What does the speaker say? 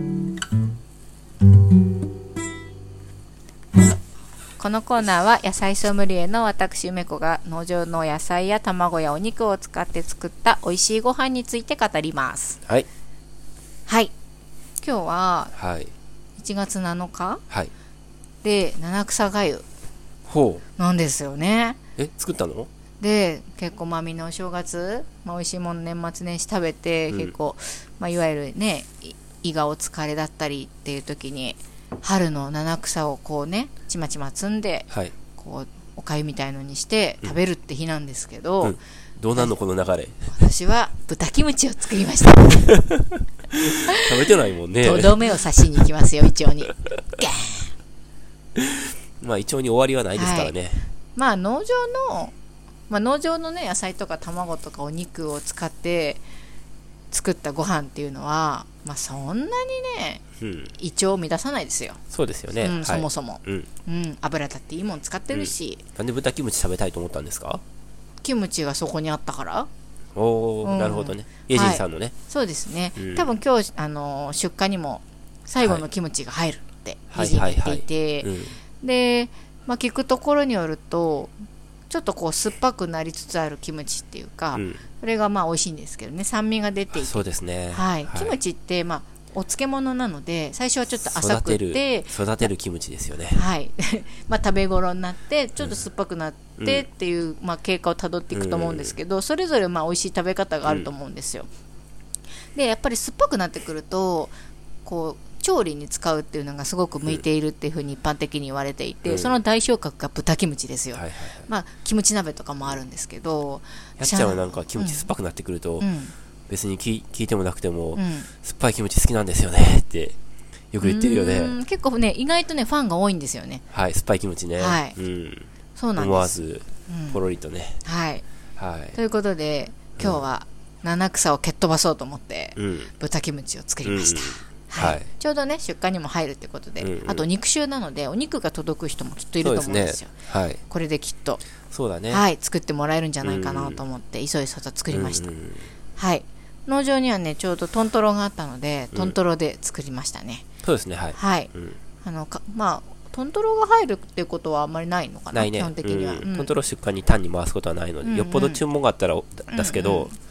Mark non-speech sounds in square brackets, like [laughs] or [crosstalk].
このコーナーは野菜ソムリエの私梅子が農場の野菜や卵やお肉を使って作った美味しいご飯について語りますはいはい今日ははい1月7日はいで七草がゆほなんですよねうえ作ったので結構まあみんなお正月、まあ、美味しいもの年末年始食べてうん結構、まあ、いわゆるねい胃がお疲れだったりっていう時に春の七草をこうねちまちま摘んではい、こうおかゆみたいのにして食べるって日なんですけど、うん、どうなんのこの流れ [laughs] 私は豚キムチを作りました食べてないもんねとどめを刺しに行きますよ一応にまあ一応に終わりはないですからね、まあ農場の、まあ、農場のね野菜とか卵とかお肉を使って作ったご飯っていうのは、まあ、そんなにねうん胃腸を乱さないですよ、そうですよね、うんはいそもそも、うんうん、油だっていいもん使ってるし、なんで豚キムチ食べたいと思ったんですかキムチがそこにあったからおー、うんなるほどねエイジンさんのね、そうですね、うん多分今日、あのー出荷にも最後のキムチが入るっては美い人が言っていて、うんで、まあ、聞くところによるとちょっとこう酸っぱくなりつつあるキムチっていうか、うんそれがまあ美味しいんですけどね酸味が出ていてそうですねはい、キムチって、まあ、お漬物なので最初はちょっと浅育くてるて、育てるキムチですよねはい、 [laughs] まあ食べ頃になってちょっと酸っぱくなってっていう、まあ、経過をたどっていくと思うんですけど、それぞれまあ美味しい食べ方があると思うんですよ。でやっぱり酸っぱくなってくるとこう調理に使うっていうのがすごく向いているっていうふうに一般的に言われていて、うんその代表格が豚キムチですよ、はいはいはいまあ、キムチ鍋とかもあるんですけどやっちゃんはなんかキムチ酸っぱくなってくると、うん別にき聞いてもなくても、うん酸っぱいキムチ好きなんですよねってよく言ってるようーねん結構ね意外とねファンが多いんですよねはい酸っぱいキムチね、はいうん、そうなん思でわす、ずうんポロリとね、はいはいということで今日は七草を蹴っ飛ばそうと思って、うん豚キムチを作りました、うんはいはいちょうどね出荷にも入るってことで、うんうんあと肉臭なのでお肉が届く人もきっといそるうと思うですんでねすよはいこれできっと、そうだねはい作ってもらえるんじゃないかなと思って、急いそと作りました、うんうんはい農場にはねちょうどトントロがあったのでうんトントロで作りましたね、そうですねはい、はいうん、あのかまあトントロが入るってことはあんまりないのかなないね基本的には、うんうんトントロ出荷に単に回すことはないので、うんうんよっぽど注文があったらだ出すけど、